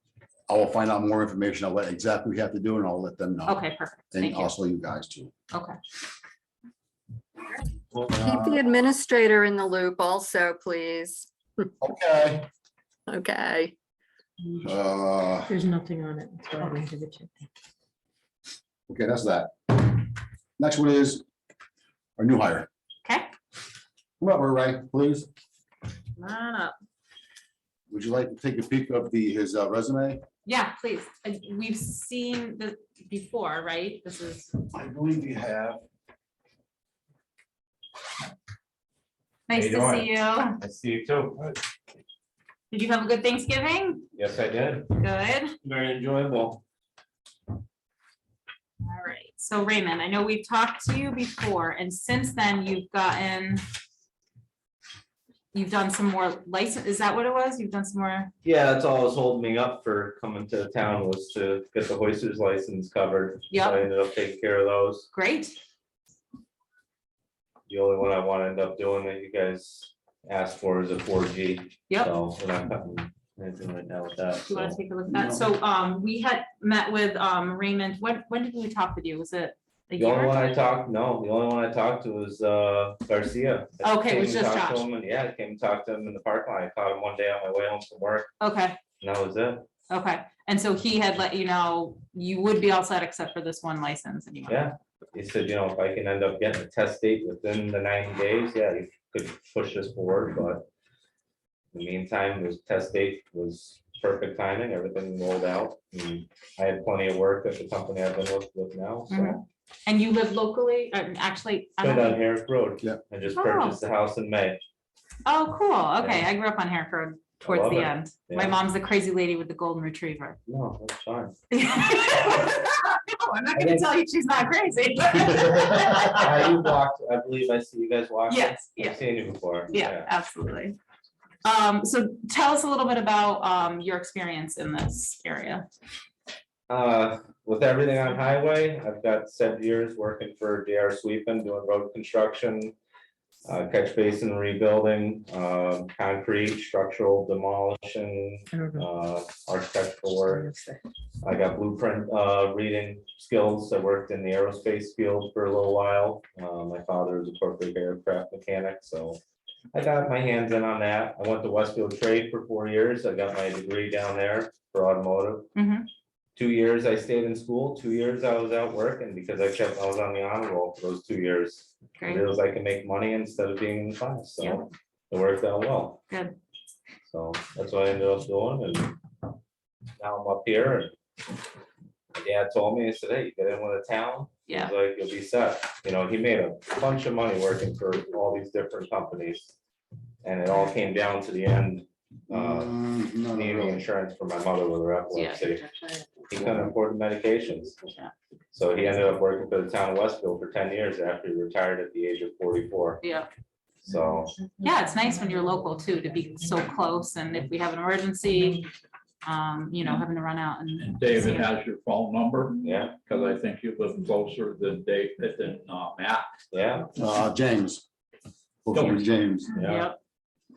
I will find out more information on what exactly we have to do and I'll let them know. Okay, perfect. And Thank you. also you guys too. Okay. Keep the Uh, administrator in the loop also, please. Uh, Okay, Okay, uh, There's nothing on it. That's why I didn't give it to you. okay, that's that. Next one is our new hire. Okay. Come up, Ray, please. Come on up. Would you like to take a peek of the, his uh, resume? Yeah, please. And We've seen this before, right? This is I believe you have. nice you to doing? see you. I see you too. Did you have a good Thanksgiving? Yes, I did. Good. Very enjoyable. All right. So Raymond, I know we've talked to you before and since then you've gotten you've done some more license, is that what it was? You've done some more? Yeah, that's all was holding me up for coming to town was to get the hoisters license covered. So Yep. I ended up taking care of those. Great. The only one I want to end up doing that you guys asked for is a four G. Yep. So we're not cutting anything right now with that. Do you want to so. take a look at that? No. So um, we had met with um Raymond, when, when did we talk with you? Was it? a The only year? one I talked, no, the only one I talked to was uh, Garcia. I Okay, it was came and just talked to Josh. him and- Yeah, I came and talked to him in the park line. I caught him one day on my way home from work Okay, and that was it. okay. And so he had let you know you would be all set except for this one license. and you want- Yeah, he said, you know, if I can end up getting a test date within the ninety days, yeah, you could push this forward, but. In the meantime, this test date was perfect timing, everything rolled out. and I had plenty of work at the company I've been with with now, Mhm. so. And you live locally, uh, actually? I Been don't- on Harris Road. Yeah. I just Oh. purchased the house in May. Oh, cool. Okay, Yeah. I grew up on Herrick Road towards love the it. end. My Yeah. mom's the crazy lady with the golden retriever. No, that's fine. No, I'm not gonna tell you she's not crazy. I walked, I believe I see you guys walked. Yes, yes. I've seen you before. Yeah, absolutely. Um, so tell us a little bit about, um, your experience in this area. Uh, with everything on highway, I've got seven years working for DR Sweepin, doing road construction. Uh, catch basin rebuilding, uh, concrete, structural demolition, I don't know. uh, architectural work. Just a second. I got blueprint, uh, reading skills. I worked in the aerospace field for a little while. Uh, my father was a perfect aircraft mechanic, so. I got my hands in on that. I went to Westfield Trade for four years. I got my degree down there for automotive Mhm. two years I stayed in school, two years I was out working because I kept, I was on the honor roll for those two years. I Great, realized I could make money instead of being in class, Yeah. so it worked out well. Good. So that's what I ended up doing and now I'm up here and my dad told me, he said, hey, you get in with a town, he's yeah, like, you'll be set. You know, he made a bunch of money working for all these different companies. And it all came down to the end, uh, Mm, no, no, needing no. insurance for my mother with her yeah. epilepsy. He couldn't afford the medications, Yeah. so he ended up working for the town of Westville for ten years after he retired at the age of forty-four. Yeah, So, yeah, it's nice when you're local too, to be so close and if we have an emergency, um, you know, having to run out and. And David has your phone number, yeah, because I think you live closer than Dave, than uh, Matt. yeah, Uh, James. Hopefully James. yeah. Yep.